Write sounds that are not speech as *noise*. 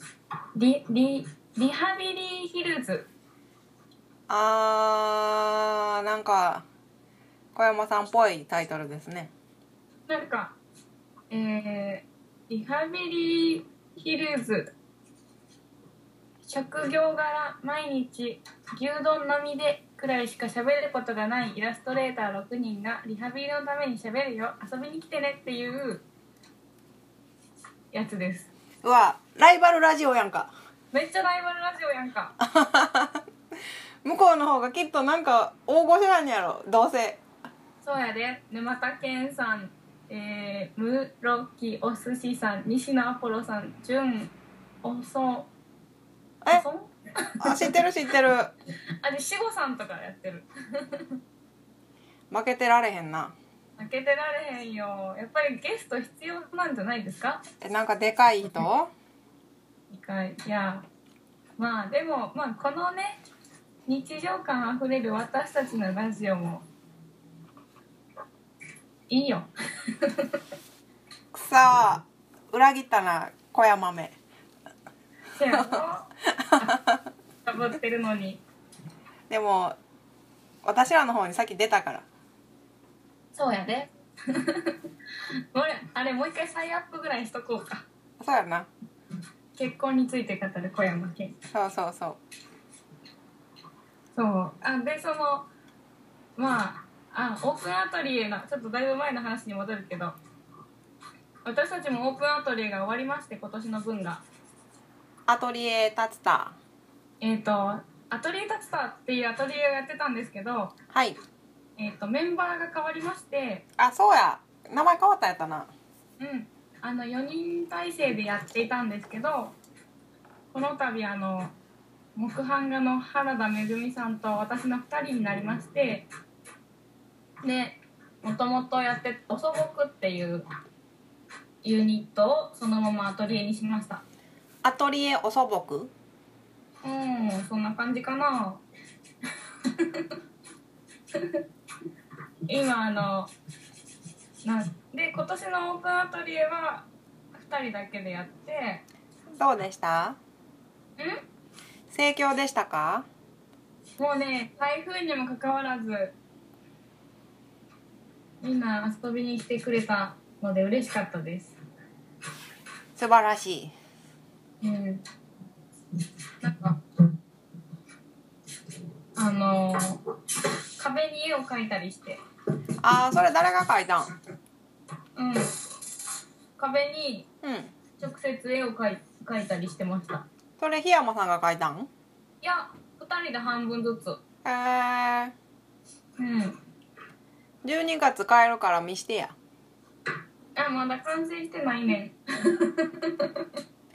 リリリハビリヒルズあーなんか小山さんっぽいタイトルですねなんかえー、リハビリヒルズ職業柄毎日牛丼並みでくらいしか喋ることがないイラストレーター6人がリハビリのために喋るよ遊びに来てねっていうやつですうわライバルラジオやんかめっちゃライバルラジオやんか向こうの方がきっとなんか大御所なんやろどうせそうやで沼田健さんえー、室木お寿司さん西野アポロさん純おそえおそあ知ってる知ってるあで志吾さんとかやってる負けてられへんな開けてられへんよやっぱりゲスト必要なんじゃないですかえなんかでかい人一回いやまあでもまあこのね日常感あふれる私たちのラジオもいいよくさ裏切ったな小山めせやろかぶってるのにでも私らの方にさっき出たからそうやで *laughs* 俺あれもう一回再アップぐらいしとこうかそうやな結婚について語る小山健そうそうそうそうあでそのまああオープンアトリエのちょっとだいぶ前の話に戻るけど私たちもオープンアトリエが終わりまして今年の分がアトリエタツタえっ、とアトリエタツタっていうアトリエをやってたんですけど、はいえー、とメンバーが変わりましてあそうや名前変わったんやったなうんあの4人体制でやっていたんですけどこの度あの木版画の原田めぐみさんと私の2人になりましてでもともとやっておそぼくっていうユニットをそのままアトリエにしましたアトリエおそぼくうんそんな感じかな *laughs* 今あのなんで今年のオープンアトリエは2人だけでやってどうでしたん盛況でしたかもうね台風にもかかわらずみんな遊びに来てくれたので嬉しかったです素晴らしいうんなんかあの壁に絵を描いたりしてあーそれ誰が書いたんうん、壁にうん直接絵を描い描いたりしてましたそれ檜山さんが書いたいんや2人で半分ずつへえうん12月帰るから見してやあまだ完成してないね